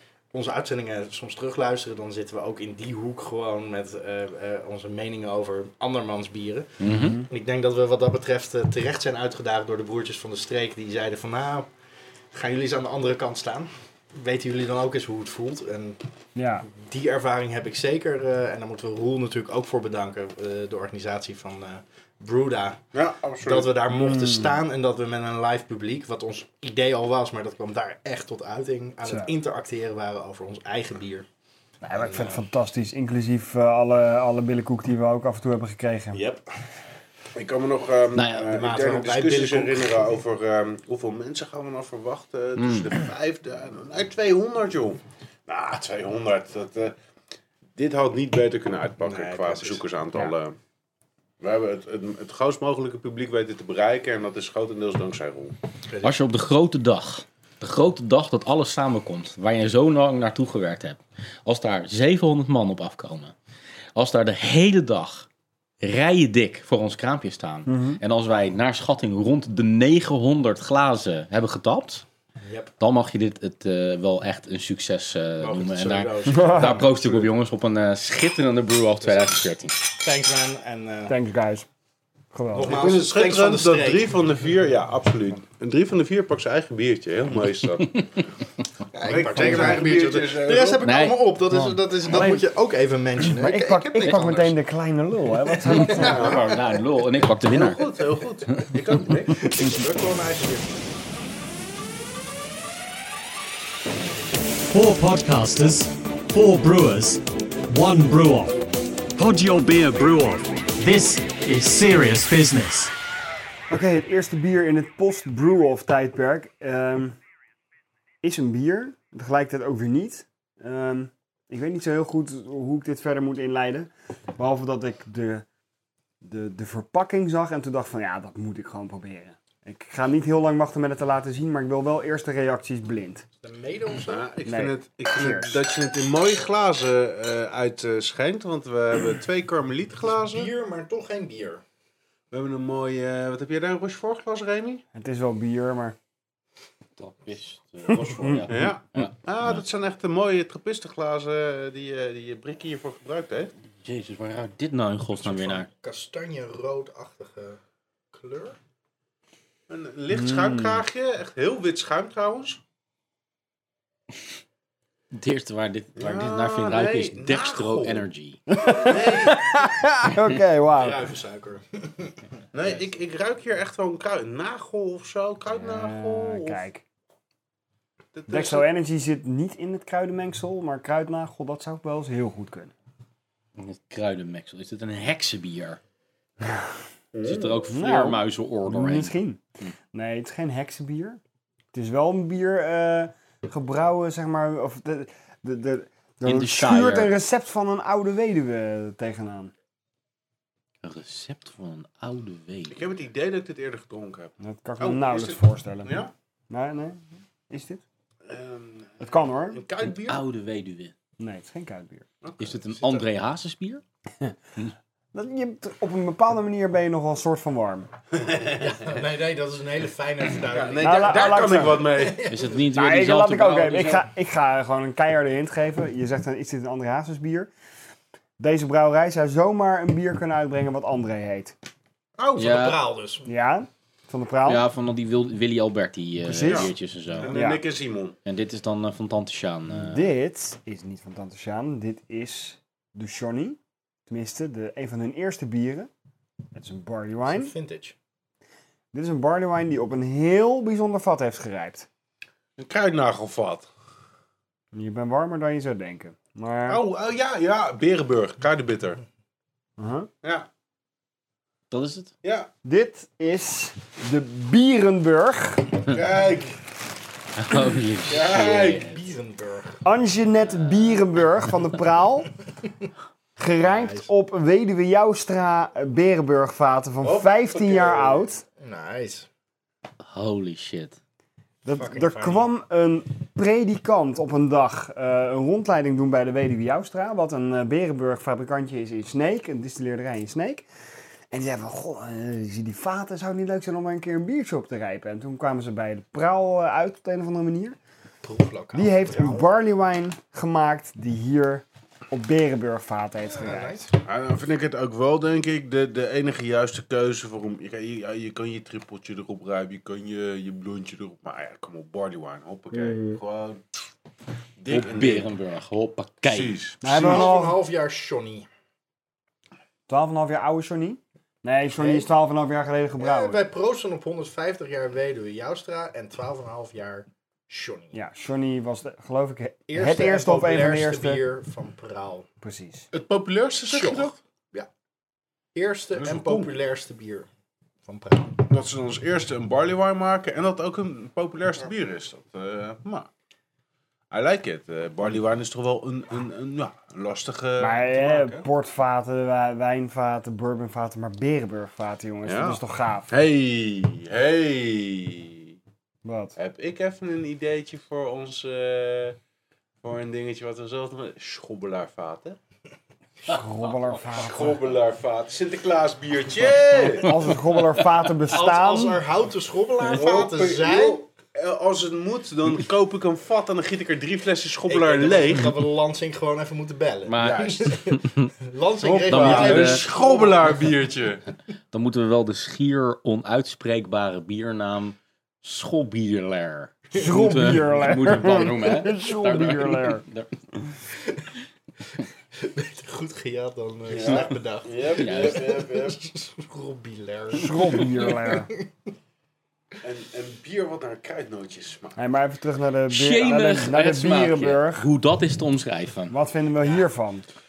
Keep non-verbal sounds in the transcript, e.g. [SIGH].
onze uitzendingen soms terugluisteren, dan zitten we ook in die hoek gewoon met eh, eh, onze meningen over andermans bieren. En ik denk dat we wat dat betreft eh, terecht zijn uitgedaagd door de broertjes van de streek. Die zeiden van, nou, gaan jullie eens aan de andere kant staan. Weten jullie dan ook eens hoe het voelt? En Ja. die ervaring heb ik zeker. eh, en daar moeten we Roel natuurlijk ook voor bedanken. eh, de organisatie van eh Bruda. Ja, absoluut. Dat we daar mochten staan en dat we met een live publiek, wat ons idee al was, maar dat kwam daar echt tot uiting, aan Zo. het interacteren waren over ons eigen bier. Nee, maar ik vind het fantastisch. Inclusief eh, alle, alle billenkoek die we ook af en toe hebben gekregen. Yep. Ik kan me nog ehm Nou ja, eh, de mate interne waarop wij discussies binnenkomen. herinneren over ehm, hoeveel mensen gaan we nou verwachten. Mm. Tussen de 5000 en 200, joh. Nou, 200. Dat, eh, dit had niet beter kunnen uitpakken Nee, qua precies. bezoekersaantallen. We hebben het, het, het grootst mogelijke publiek weten te bereiken en dat is grotendeels dankzij Roel. Als je op de grote dag, de grote dag dat alles samenkomt, waar je zo lang naartoe gewerkt hebt, als daar 700 man op afkomen, als daar de hele dag rijen dik voor ons kraampje staan, en als wij naar schatting rond de 900 glazen hebben getapt, Yep. dan mag je dit het, eh, wel echt een succes eh, noemen. En daar, Sowieso. [LAUGHS] daar proost ik op, jongens, op een eh, schitterende brew of 2014. Thanks man. En eh, Thanks, guys. Geweldig. Ik vind het nogmaals, thanks van de schitterend dat streek. drie van de vier, ja absoluut. En drie van de vier pakt zijn eigen biertje, heel mooi is dat. Ja, ik pak pak zeker mijn eigen biertje. biertjes, De eh, rest heb ik Nee. allemaal op. Dat, is, dat, is, dat Alleen- moet je ook even mentionen. Maar ik pak, heb ik niks pak anders. meteen de kleine lul, hè. Wat zou dat zijn? Oh, nou, lol. En ik pak de winnaar. Goed, heel goed. Ik ook, Nick. [LAUGHS] Ik pak gewoon mijn eigen biertje. Four podcasters, four brewers, one brew off. Pod your beer brew off. This is serious business. Oké, het eerste bier in het post-brew-off tijdperk ehm, is een bier. Tegelijkertijd ook weer niet. Ehm, ik weet niet zo heel goed hoe ik dit verder moet inleiden. Behalve dat ik de, de, de verpakking zag en toen dacht van ja, dat moet ik gewoon proberen. Ik ga niet heel lang wachten met het te laten zien, maar ik wil wel eerst de reacties blind. De mede of zo? Ja, Nou, ik Nee. vind, het, ik vind Cheers. het dat je het in mooie glazen eh uitschijnt. Want we hebben twee karmelietglazen. Bier, maar toch geen bier. We hebben een mooie... eh, wat heb jij daar een Rochefort glas, Remy? Het is wel bier, maar [LAUGHS] Dat is eh, was voor, ja. Ja. Ja. Ah, dat zijn echt de mooie trappistenglazen eh, die, eh die Brick hiervoor gebruikt heeft. [LAUGHS] Jezus, waar ruikt dit nou in godsnaam weer naar? Kastanje-roodachtige kleur. Een Mm. licht schuimkraagje. Echt heel wit schuim trouwens. Het eerste waar dit, waar Ja, dit naar vindt ruiken Ah, nee, is Dextro nagel. Energy. oké, wauw. Druivensuiker. [LAUGHS] Nee, ik, ik ruik hier echt wel een kruid, nagel of zo. Kruidnagel. Eh, of- kijk, dat is- Dextro Energy zit niet in het kruidenmengsel, maar kruidnagel, dat zou wel eens heel goed kunnen. Het kruidenmeksel. Is dit een heksenbier? Hmm. Zit er ook vleermuizenoor doorheen? Nou, Misschien. Hm. Nee, het is geen heksenbier. Het is wel een bier eh, gebrouwen, zeg maar, of de, de, de, de, In de schuurt Shire. een recept van een oude weduwe tegenaan. Een recept van een oude Ik week. heb het idee dat ik dit eerder gedronken heb. Dat kan ik me Oh, is nauwelijks dit- voorstellen. Ja? Nee, nee. Is dit? Ehm, Het kan hoor. een kuitbier? Nou, Oude weduwe. Nee, het is geen koudbier. Is dit een André Hazesbier? Dat, je, op een bepaalde manier ben je nog wel een soort van warm. Nee, nee, dat is een hele fijne verduidelijking. Nee, Nou, la- daar, daar laat ik kan ik zeggen. wat mee. Is het niet weer Nou, ik, laat diezelfde ik ook brouwer even. Ik die ga, ik ga gewoon een keiharde hint geven. Je zegt dan, is dit een André Hazes bier? Deze brouwerij zou zomaar een bier kunnen uitbrengen wat André heet. Oh, van Ja. de praal dus. Ja? Van de zelf- Praal? Ja, van al die Wil- Willy Alberti eh, Precies. biertjes en zo. En Ja. Nick en Simon. En dit is dan eh, van Tante Sjaan. eh. Dit is niet van Tante Sjaan. Dit is de Johnny. Tenminste, de, een van hun eerste bieren. Het is een barley Dat is wine. een Vintage. Dit is een barley wine die op een heel bijzonder vat heeft gerijpt. Een kruidnagelvat. Je bent warmer dan je zou denken. Maar... Oh, oh ja, ja. Berenburg. Kruidenbitter. Uh-huh. Ja. Dat is het. Ja. Dit is de Bierenburg. Kijk. Oh, jezus. Kijk. Bierenburg. Angenette Bierenburg van de Praal. Gerijmd Nice. op Weduwe Joustra Berenburgvaten van Hoppakee. 15 jaar oud. Nice. Holy shit. Dat, Fucking er fijn. kwam een predikant op een dag eh, een rondleiding doen bij de Weduwe Joustra. Wat een eh, Berenburg fabrikantje is in Sneek, een distilleerderij in Sneek. En die zei van, goh, eh, zie die vaten, zou het niet leuk zijn om er een keer een biertje op te rijpen. En toen kwamen ze bij de praal eh, uit op de een of andere manier. Proeflokaal. Die heeft een barley wine gemaakt die hier op Berenburgvaten heeft gerijpt. Nice. Ah, dan vind ik het ook wel, denk ik, de, de enige juiste keuze voor om... Je, kan- je, ja, je kan je trippeltje erop ruimen, je kan je, je blondje erop... Maar ja, kom op, barley wine, hoppakee. Gewoon dik Op en dik. Berenburg. Hoppakee. Precies. Nou, hebben we Half een nog half jaar Johnny. 12,5 jaar oude Johnny? Nee, Johnny Nee. is 12,5 jaar geleden Ja, gebrouwen. Ja, Eh, wij proosten op 150 jaar weduwe Joustra en 12,5 jaar Johnny. Johnny was de- geloof ik he- Eerste het en eerste of een van de populairste eerste. bier van Praal. Precies. Het populairste, zeg je Sjoch. dat? Eerste Dat is en een kom. populairste bier van Praal. Dat ze dan als eerste een barley wine maken en dat ook een populairste bier is. Dat, eh, maar... I like it. Eh, barley wine is toch wel een, een, een, ja, een lastige Maar te eh, maken. portvaten, wa- wijnvaten, bourbonvaten, maar Berenburgvaten jongens, Ja. dat is toch gaaf? Hey, hey. Wat? Heb ik even een ideetje voor ons... eh, voor een dingetje wat we zelf noemen? Schobbelaarvaten. Grobbelervaten. Schobbelaarvaten. [LAUGHS] Sinterklaas biertje. Als het grobbelervaten Als, als bestaan, er houten schobbelaarvaten zijn... eh, Als het moet, dan koop ik een vat en dan giet ik er drie flessen Ik schobbelaar denk dat we- leeg. Dat we Lansing gewoon even moeten bellen. Maar [LAUGHS] Lansing kreeg dan wel moeten we- een een schobbelaar biertje. dan moeten we wel de schier onuitspreekbare biernaam Schobbierler. Schrobbierler. Moeten we [LAUGHS] dan noemen, hè? Schrobbierler. [LAUGHS] Daar- [LAUGHS] goed gejat dan eh, slecht bedacht. Yep, yep, Robbilair. schrobbierler. En, en bier wat naar kruidnootjes smaakt. Hey, maar even terug eh, naar de, bier, naar de, Schemerig naar de het smaakje. Bierenburg. Hoe dat is te omschrijven. Wat vinden we hiervan?